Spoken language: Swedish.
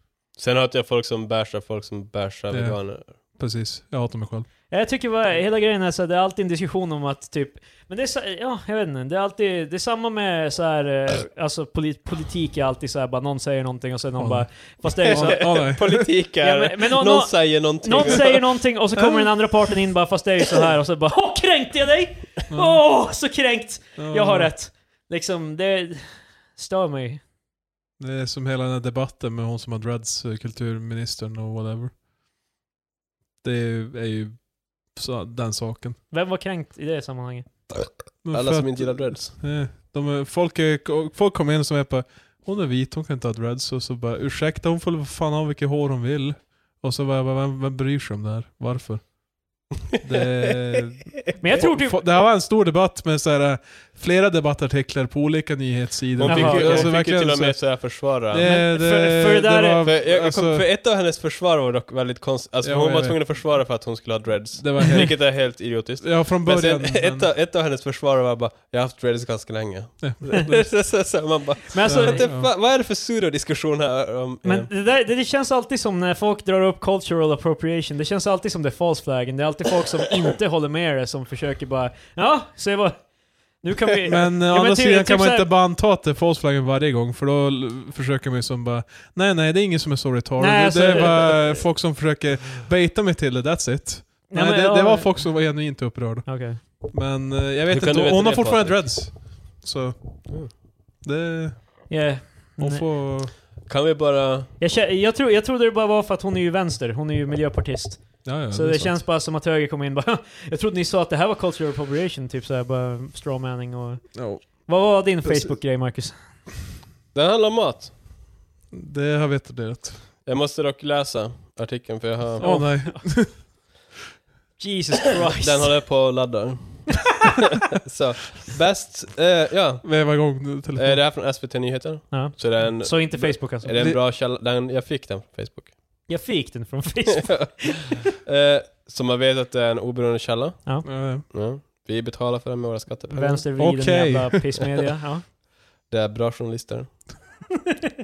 Sen har jag folk som bärsar folk som bärsar Det- veganer. Precis, jag hatar mig själv. Jag tycker bara, hela grejen är så här, det är alltid en diskussion om att typ... Men det är så, ja, jag vet inte. Det är alltid, det är samma med så här, eh, alltså polit, politik är alltid så här, bara någon säger någonting och sen någon Ja. bara... Fast det är ju så här, Ja, nej. Politik är... Ja, men, men någon, någon, någon, säger någonting. någon säger någonting och så kommer den andra parten in bara fast det är ju så här och så bara Åh, kränkte jag dig? Åh, så kränkt! Jag har rätt. Liksom, det stör mig. Det är som hela den här debatten med hon som har dreads, eh, kulturministern och whatever. Det är ju, är ju så, den saken. Vem var kränkt i det sammanhanget? Men Alla för som att- inte gillar dreads. eh, de, är- folk, är, folk kommer in som är på hon är vit, hon kan inte ha dreads. Och så bara ursäkta, hon får väl fan ha vilket hår hon vill. Och så bara, vem, vem bryr sig om det här? Varför? Det- Men jag tror typ... Fo- Det här var en stor debatt med så här, eh, flera debattartiklar på olika nyhetssidor. Alltså, Hon fick, ju- Jaha, okej. hon fick ju verkligen till och så- med såhär försvara. Det, det, Men för- för det där är- var, För, jag, alltså, för ett av hennes försvar var dock väldigt konstigt, alltså Ja, hon jag var vet. tvungen att försvara för att hon skulle ha dreads. det var helt, Vilket är helt idiotiskt. ja, från Men början. sen, ett, av, ett av hennes försvar var bara 'Jag har haft dreads ganska länge' så, så, så, Man bara, Men alltså, Ja. det, fa- vad är det för pseudodiskussion här om... eh, Men det, där, det, det känns alltid som när folk drar upp cultural appropriation, det känns alltid som det är false flaggen. Det är alltid folk som inte håller med det som försöker bara ja, se vad... Nu kan vi... Men eh, Ja, å men andra typ- sidan typ kan man så här- inte bara anta att det är falsflaggen varje gång, för då l- försöker man ju som bara Nej nej, det är ingen som är så retarded. Nej, Det- alltså- det är bara folk som försöker baita mig till det, that's it. Nej, det, det var folk som var genuint upprörda. Okej. Men eh, jag vet kan inte, du veta hon har det, fortfarande Patrik? dreads. Så... Det... Yeah. Hon Nej. får... Kan vi bara... Jag, kä- jag, tror, jag trodde det bara var för att hon är ju vänster, hon är ju miljöpartist. Ja, ja, så är det sant. känns bara som att höger kom in bara Jag trodde ni sa att det här var cultural appropriation, typ såhär bara strawmanning och... Ja. Vad var din Precis. Facebook-grej Marcus? Den handlar om mat. Det har vi etablerat. Jag måste dock läsa artikeln för jag har... Åh nej. Jesus Oh, Christ. Den håller jag på och laddar. så, bäst... Eh, ja. Veva igång nu, Eh, telefonen. det här är från SVT Nyheter. ja. Så det är en, Så inte Facebook alltså? är det en bra källa. Den, jag fick den från Facebook. Jag fick den från Facebook. eh, så man vet att det är en oberoende källa. Ja, ja. Ja. Vi betalar för den med våra skattepengar. Vänstervriden Okej. jävla pissmedia. Ja. Det är bra journalister.